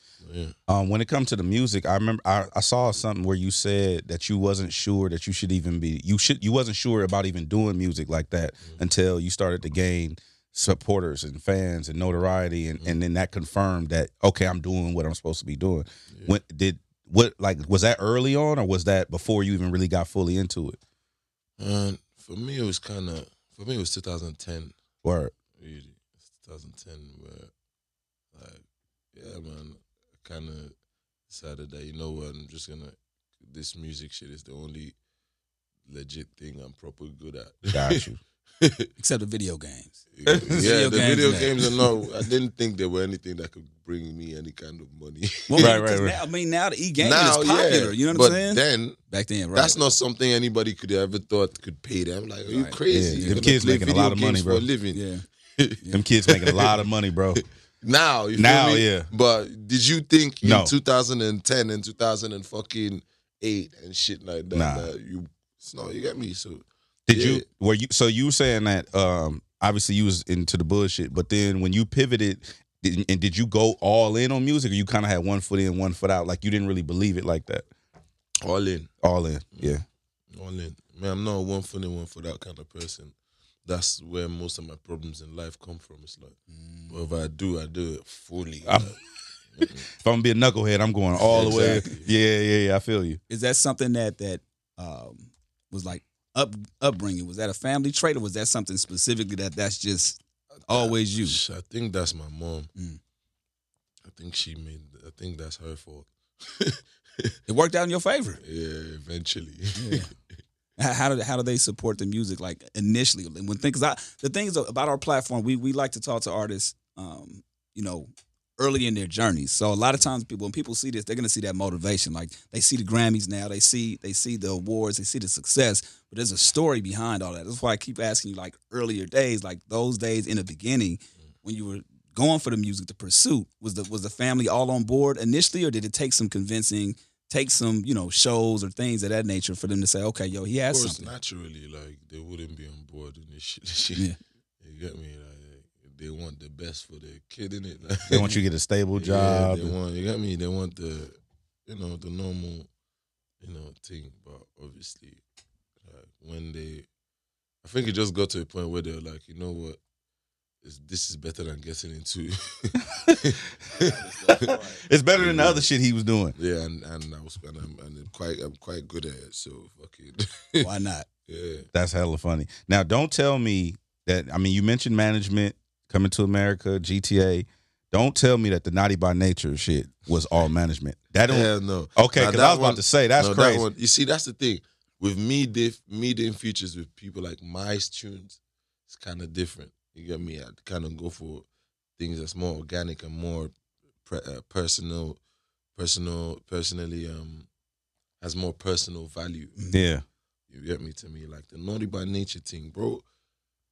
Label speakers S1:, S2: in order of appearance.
S1: Yeah.
S2: Um, when it comes to the music, I remember I, I saw something where you said that you wasn't sure that you should even be you should you wasn't sure about even doing music like that
S1: Mhm.
S2: until you started to gain supporters and fans and notoriety and, and then that confirmed that okay I'm doing what I'm supposed to be doing.
S1: Yeah.
S2: When did what like was that early on or was that before you even really got fully into it?
S1: And for me, it was kind of for me it was 2010.
S2: Or
S1: really. It's 2010 where, like, yeah, man, I kind of decided that, you know what, I'm just going to, this music shit is the only legit thing I'm proper good at.
S2: got you.
S3: Except the video games.
S1: yeah,
S3: Video
S1: the
S3: games,
S1: video
S3: man.
S1: games are not, I didn't think there were anything that could bring me any kind of money.
S3: Well,
S2: Right, right,
S3: 'cause
S2: right.
S3: Now, I mean, now the e game is popular. You know what
S1: but
S3: I'm saying?
S1: then,
S3: Back then, right?
S1: that's not something anybody could have ever thought could pay them. Like, are you
S3: Right.
S1: crazy?
S2: Yeah,
S1: You're
S2: them
S1: gonna
S2: kids
S1: play
S2: making a
S1: video
S2: lot of money,
S1: games
S2: bro.
S1: For a living.
S3: yeah.
S2: Them kids making a lot of money, bro.
S1: now. You feel
S2: Now,
S1: me?
S2: yeah.
S1: But did you think
S2: No.
S1: in 2010 and 2008 and shit like that
S2: Nah.
S1: that you? No, you get me. So
S2: Did
S1: Yeah.
S2: you were you so you were saying that um obviously you was into the bullshit, but then when you pivoted did, and did you go all in on music or you kind of had one foot in, one foot out? Like you didn't really believe it like that.
S1: all in.
S2: All
S1: Mm.
S2: in. Yeah.
S1: All in. Man, I'm not a one for in, one for that kind of person. That's where most of my problems in life come from. It's like whatever I do, I do it fully.
S2: I'm-
S1: Like,
S2: If I'm gonna be a knucklehead, I'm going all the way.
S1: Exactly.
S2: Yeah, yeah, yeah. I feel you.
S3: Is that something that that um, was like up upbringing? Was that a family trait, or was that something specifically that that's just always you?
S1: I think that's my mom.
S3: Mm.
S1: I think she made. I think that's her fault.
S3: It worked out in your favor.
S1: Yeah, eventually.
S3: How, how do how do they support the music like initially? And When things I the things about our platform, we we like to talk to artists, um, you know, early in their journeys. So a lot of times people when people see this, they're gonna see that motivation. Like they see the Grammys now, they see they see the awards, they see the success, but there's a story behind all that. That's why I keep asking you like earlier days, like those days in the beginning when you were going for the music, the pursuit was the was the family all on board initially, or did it take some convincing, take some you know shows or things of that nature for them to say, okay, yo, he
S1: of
S3: has
S1: course,
S3: something.
S1: naturally, like they wouldn't be on board in this shit.
S3: Yeah.
S1: You get me? Like they want the best for their kid in it. Like,
S2: They want you to get a stable job.
S1: Yeah, they want you got me. They want the you know the normal you know thing, but obviously like when they, I think it just got to a point where they're like, you know what, it's, this is better than getting into.
S2: it's better than the other shit he was doing.
S1: yeah, and and I was and I'm, and I'm quite I'm quite good at it, so fuck it.
S3: Why not?
S1: yeah,
S2: That's hella funny. Now, don't tell me that. I mean, you mentioned management coming to America, GTA. Don't tell me that the naughty by nature shit was all management. That don't.
S1: yeah, no.
S2: Okay,
S1: Now,
S2: because
S1: that
S2: I was
S1: one-
S2: about to say that's
S1: No, that
S2: crazy.
S1: one- you see, that's the thing with me. Diff, me doing features with people like my tunes, it's kind of different. You get me? I kind of go for things that's more organic and more pre- uh, personal, personal, personally um has more personal value.
S2: yeah,
S1: You get me? To me, like the naughty by nature thing, bro.